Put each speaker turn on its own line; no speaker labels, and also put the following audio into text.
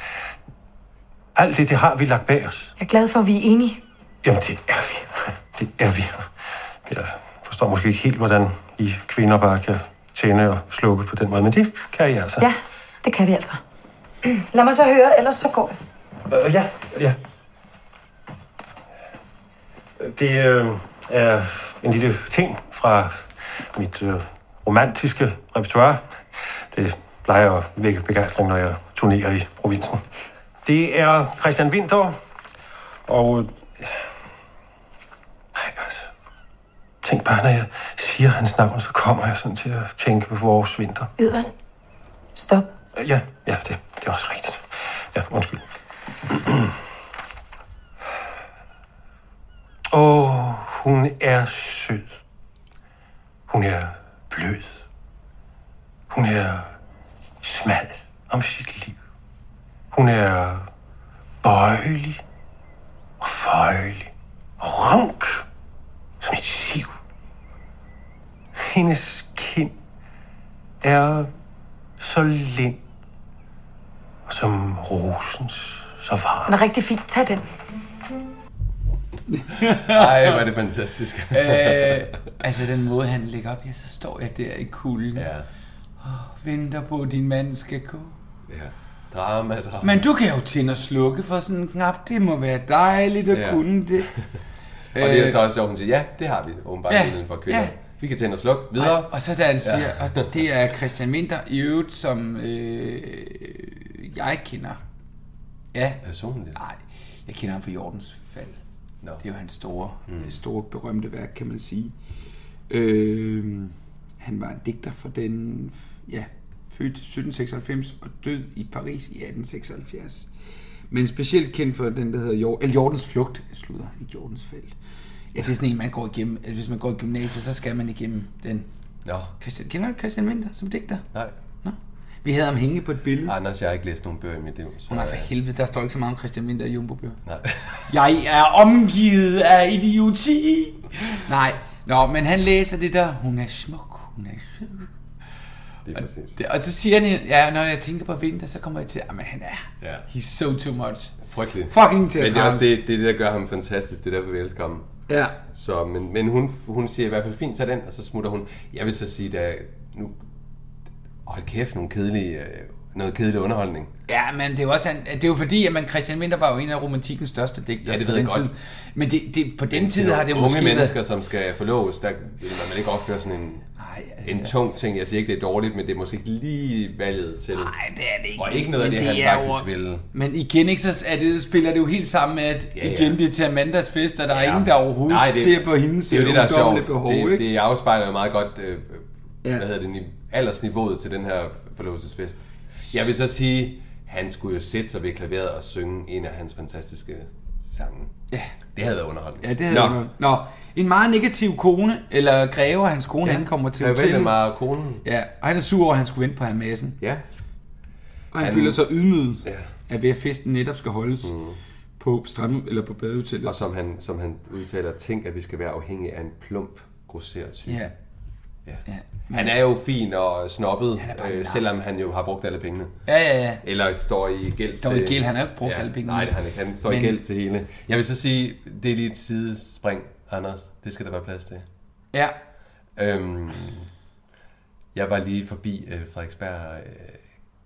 Alt det, det har vi lagt bag os.
Jeg er glad for, at vi er enige.
Jamen, det er vi. Det er vi. Jeg forstår måske ikke helt, hvordan I kvinder bare kan tænde og slukke på den måde, men det kan I altså.
Ja, det kan vi altså. Lad mig så høre, ellers så går jeg.
Øh, ja, ja. Det øh, er en lille ting fra mit øh, romantiske repertoire. Det plejer at vække begejstring, når jeg turnerer i provinsen. Det er Christian Winter, og... øh, Nej, altså. Tænk bare, når jeg siger hans navn, så kommer jeg sådan til at tænke på vores vinter.
Edvard. Stop.
Ja, ja, det, det er også rigtigt. Ja, undskyld. Åh, oh, hun er sød. Hun er blød. Hun er smal om sit liv. Hun er bøjelig og føjelig og rank som et siv. Hendes kind er så lind og som rosens så varm.
Den er rigtig fint. Tag den.
Ej, hvor er det fantastisk.
Øh, altså den måde, han lægger op, ja, så står jeg der i kulden ja.
ja.
og venter på, at din mand skal gå.
Ja. Drama, drama.
Men du kan jo tænde og slukke for sådan en knap. Det må være dejligt at ja.
Ja.
kunne det. Øh,
og det er så også sjovt, hun siger, ja, det har vi åbenbart
Ja,
ja, muligheden for kvinder.
ja.
Ja. Vi kan tænde og slukke videre.
Og, og så da han siger, ja. og det er Christian Winter i øvrigt, som øh, jeg kender. Ja,
Personligt.
nej, jeg kender ham fra Jordens fald.
Nå.
Det er jo hans store, mm. store berømte værk, kan man sige. Øh, han var en digter for den, ja, født 1796 og død i Paris i 1876. Men specielt kendt for den, der hedder Jord, eller Jordens Flugt, jeg slutter, ikke Jordens Fald. Ja, det er sådan en, man går igennem. Altså, Hvis man går i gymnasiet, så skal man igennem den.
Nå,
Christian, kender du Christian Winter som digter?
nej.
Nå? Vi havde ham hænge på et billede. Ej,
Anders, jeg har ikke læst nogen bøger i mit liv. Så,
Nej, for
øh,
helvede, der står ikke så meget om Christian Winter i Jumbo-bøger.
Nej.
Jeg er omgivet af idioti. Nej, nå, men han læser det der, hun er smuk, hun er sød.
Det er præcis.
Det- Og så siger han, ja, når jeg tænker på vinter, så kommer jeg til, at han er,
Ja.
he's so too much.
Frygteligt.
Fucking til
Men det er også det, det, er det, der gør ham fantastisk. Det er derfor, vi elsker ham.
Ja.
Så, men, men hun, hun siger i hvert fald, fint, tag den, og så smutter hun. Jeg vil så sige, da nu Hold kæft, nogle kedelige, øh, noget kedelig underholdning.
Ja, men det er jo, også, han- det er jo fordi, at man, Christian Winter var jo en af romantikkens største digter
Ja, det
på
ved jeg
den
godt.
Tid. Men det, det, på den tid har det
unge
måske
mennesker,
været...
som skal forloves, der vil man vel ikke opføre sådan en,
Ej, altså,
en tung ting. Jeg siger ikke, det er dårligt, men det er måske ikke lige valget til.
Nej, det er det ikke.
Og ikke noget af
Men
det, han
er
faktisk ville.
Men igen, ikke, så er det, spiller det jo helt sammen med, at
Ja, ja.
igen, det er til Amandas fest, og der er ingen, der overhovedet Nej, det, ser på hendes
Det er jo det, der er
ungdommelige
sjovt.
behov.
det,
ikke?
det afspejler jo meget godt, øh, ja.
Ja.
hvad hedder det, ni- aldersniveauet til den her forlovelsesfest. Jeg vil så sige, han skulle jo sætte sig ved klaveret og synge en af hans fantastiske sange.
Ja.
Det havde været underholdende.
Ja, det havde Nå. Nå, en meget negativ kone, eller greve, og hans kone ja. ankommer til
hotellet. Jeg
hotellet.
mig og konen.
Ja, og han er sur over, at han skulle vente på ham massen.
Ja.
Og han,
Han-
han føler sig ydmyget,
Ja.
ja. at ved at festen netop skal holdes mm. på strand eller på badehotellet.
Og som han, som han udtaler, tænk, at vi skal være afhængige af en plump, grosseret type.
Ja.
Ja.
Ja.
Han er jo fin og snobbet,
Han er bare en
øh,
nar.
selvom han jo har brugt alle pengene.
ja, ja, ja.
Eller står i gæld
Står i
til...
gæld. Han har jo ikke brugt alle pengene.
Nej, det har han ikke. Han står Men... i
Men-
gæld til hele. Jeg vil så sige, det er lige et sidespring, Anders. Det skal der være plads til.
Ja,
Øhm, jeg var lige forbi øh, Frederiksberg øh,